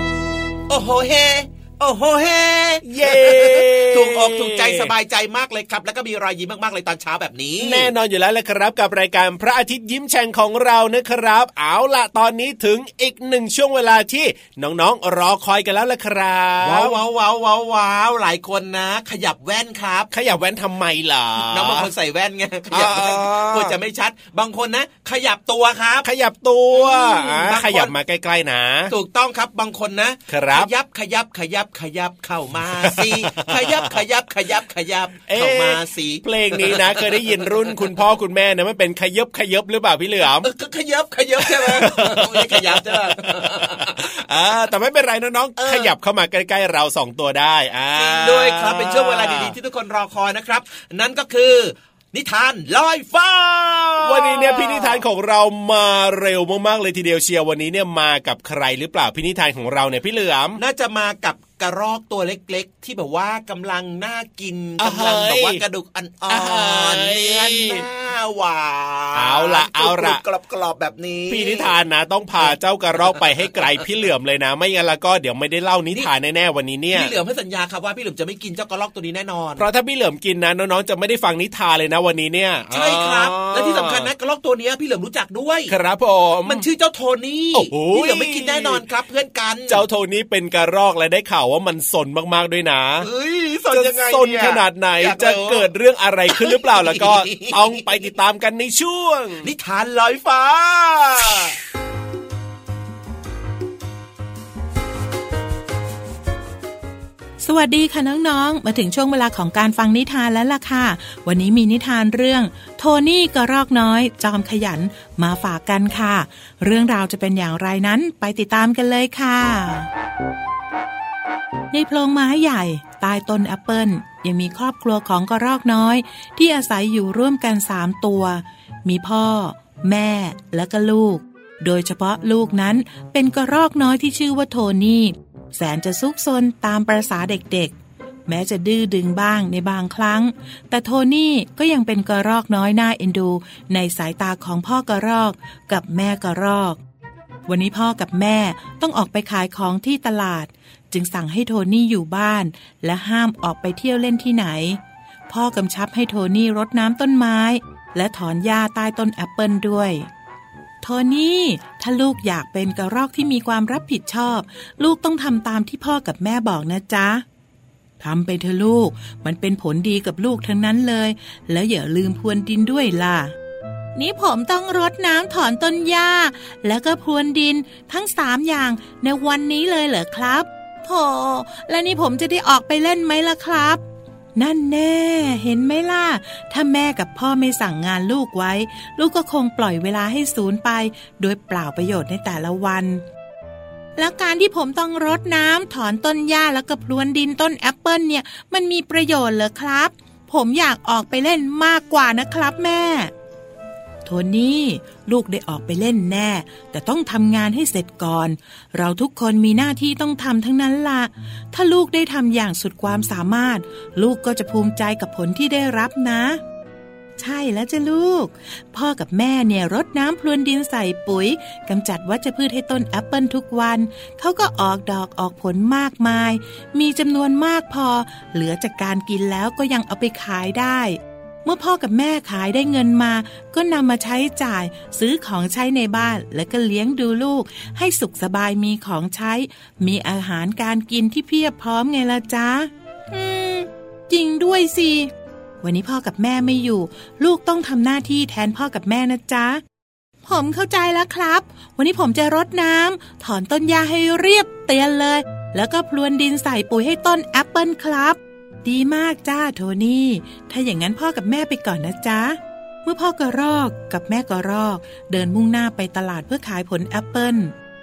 โอ้โหเฮ โอ้โหเฮ เย้ ถูกอกถูกใจสบายใจมากเลยครับ แล้วก็มีรอยยิ้มมากๆเลยตอนเช้าแบบนี้ แน่นอนอยู่แล้วแหละครับกับรายการพระอาทิตย์ยิ้มแฉ่งของเรานะครับ เอาละตอนนี้ถึงอีกหนึ่งช่วงเวลาที่น้องๆรอคอยกันแล้วละครั ว้าว บ ว้าวว้าวว้าวว้าวหลายคนนะ ขยับแว่นครับ ขยับแว่นทำไมล่ะ น้องบางคนใส่แว่นไงขยับแว่น อ๋อ กลัวจะไม่ชัด บางคนนะ ขยับตัวครับ ขยับตัวอ่า บางคน ขยับมาใกล้ๆนะ ถูกต้องครับบางคนนะครับ ขยับขยับขยับขยับเข้ามาสิ ขยับขยับขยับขยับ เอ๊ะ เข้ามาสิ เพลงนี้นะ เคยได้ยินรุ่น คุณพ่อคุณแม่นะมันเป็นขยบขยบหรือเปล่าพี่เหลือม เออก็ขยับขยับใช่ไหม ไม่ใช่ขยับใช่ไหม อ่าแต่ไม่เป็นไรน้อง เออ ๆขยับเข้ามาใกล้ๆเราสองตัวได้อ่า จริงด้วยครับเป็นช่วงเวลาดีๆที่ทุกคนรอคอยนะครับ นั่นก็คือ นิทานลอยฟ้า วันนี้เนี่ยพี่นิทานของเรามาเร็วมากๆเลยทีเดียวเชียววันนี้เนี่ยมากับใครหรือเปล่าพี่นิทานของเราเนี่ยพี่เหลือม น่าจะมากับกระรอกตัวเล็กๆ ที่แบบว่ากำลังน่ากิน อ่ะ กำลัง เฮ้ย แบบว่ากระดูกอ่ อ่ะ อ เฮ้ยนๆเนื้อหน้าหวาน เอาล่ะเอาล่ะ กรอบๆแบบนี้ พี่นิทานนะต้องพาเจ้ากระรอกไปให้ไกลพี่เหลือมเลยนะ ไม่งั้นแล้วก็เดี๋ยวไม่ได้เล่านิทานแน่ๆวันนี้เนี่ย พี่เหลือมให้สัญญาครับว่าพี่เหลือมจะไม่กินเจ้ากระรอกตัวนี้แน่นอน เพราะถ้าพี่เหลือมกินนะน้องๆจะไม่ได้ฟังนิทานเลยนะวันนี้เนี่ย ใช่ครับ อ๋อ และที่สำคัญนะกระรอกตัวเนี้ยพี่เหลือมรู้จักด้วย ครับผม มันชื่อเจ้าโทนี่ โอ้โห พี่เหลือมไม่กินแน่นอนครับ เพื่อนกัน เจ้าโทนี่เป็นกระรอกและได้ข่าวว่ามันสนมากๆด้วยนะ เอ้ยสน จะ ยังไง สน เย ขนาดไหน อยา จะ รู้ เกิดเรื่องอะไรขึ้นหรือเปล่า แล้ว ก็ต้องไปติดตามกันในช่วง นิทานลอยฟ้า สวัสดีค่ะน้องๆ มาถึงช่วงเวลาของการฟังนิทานแล้วล่ะค่ะ วันนี้มีนิทานเรื่อง โทนี่กระรอกน้อย จอมขยันมาฝากกันค่ะ เรื่องราวจะเป็นอย่างไรนั้นไปติดตามกันเลยค่ะ ในโพรงไม้ใหญ่ใต้ต้นแอปเปิลยังมีครอบครัวของกระรอกน้อย ที่อาศัยอยู่ร่วมกันสามตัว มีพ่อ แม่ และก็ลูก โดยเฉพาะลูกนั้นเป็นกระรอกน้อยที่ชื่อว่าโทนี่ แสนจะซุกซนตามประษาเด็กๆ แม้จะดื้อดึงบ้างในบางครั้ง แต่โทนี่ก็ยังเป็นกระรอกน้อยน่าเอ็นดู ในสายตาของพ่อกระรอกกับแม่กระรอก วันนี้พ่อกับแม่ต้องออกไปขายของที่ตลาด จึงสั่งให้โทนี่อยู่บ้าน และห้ามออกไปเที่ยวเล่นที่ไหน พ่อกำชับให้โทนี่รดน้ำต้นไม้ และถอนหญ้าใต้ต้นแอปเปิลด้วย โทนี่ ถ้าลูกอยากเป็นกระรอกที่มีความรับผิดชอบ ลูกต้องทำตามที่พ่อกับแม่บอกนะจ๊ะทำไปเถอะลูก มันเป็นผลดีกับลูกทั้งนั้นเลย แล้วอย่าลืมพรวนดินด้วยล่ะ นี่ผมต้องรดน้ำถอนต้นหญ้า แล้วก็พรวนดินทั้งสามอย่างในวันนี้เลยเหรอครับโธ่และนี่ผมจะได้ออกไปเล่นไหมล่ะครับ นั่นแน่ เห็นไหมล่ะ ถ้าแม่กับพ่อไม่สั่งงานลูกไว้ ลูกก็คงปล่อยเวลาให้ศูนย์ไป โดยเปล่าประโยชน์ในแต่ละวัน แล้วการที่ผมต้องรดน้ำถอนต้นหญ้าแล้วก็พรวนดินต้นแอปเปิลเนี่ย มันมีประโยชน์เหรอครับ ผมอยากออกไปเล่นมากกว่านะครับแม่ โทนี่ลูกได้ออกไปเล่นแน่ แต่ต้องทำงานให้เสร็จก่อน เราทุกคนมีหน้าที่ต้องทำทั้งนั้นล่ะ ถ้าลูกได้ทำอย่างสุดความสามารถ ลูกก็จะภูมิใจกับผลที่ได้รับนะ ใช่แล้วจ้ะลูก พ่อกับแม่เนี่ยรดน้ำพรวนดินใส่ปุ๋ยกำจัดวัชพืชให้ต้นแอปเปิลทุกวัน เขาก็ออกดอกออกผลมากมาย มีจำนวนมากพอ เหลือจากการกินแล้วก็ยังเอาไปขายได้ เมื่อพ่อกับแม่ขายได้เงินมา ก็นำมาใช้จ่าย ซื้อของใช้ในบ้าน แล้วก็เลี้ยงดูลูก ให้สุขสบายมีของใช้ มีอาหารการกินที่เพียบพร้อมไงล่ะจ๊ะ อืม จริงด้วยสิ วันนี้พ่อกับแม่ไม่อยู่ ลูกต้องทำหน้าที่แทนพ่อกับแม่นะจ๊ะ ผมเข้าใจแล้วครับ วันนี้ผมจะรดน้ำถอนต้นหญ้าให้เรียบเตียนเลย แล้วก็พรวนดินใส่ปุ๋ยให้ต้นแอปเปิลครับ ดีมากจ้าโทนี่ ถ้าอย่างนั้นพ่อกับแม่ไปก่อนนะจ๊ะ เมื่อพ่อกระรอกกับแม่กระรอก เดินมุ่งหน้าไปตลาดเพื่อขายผลแอปเปิล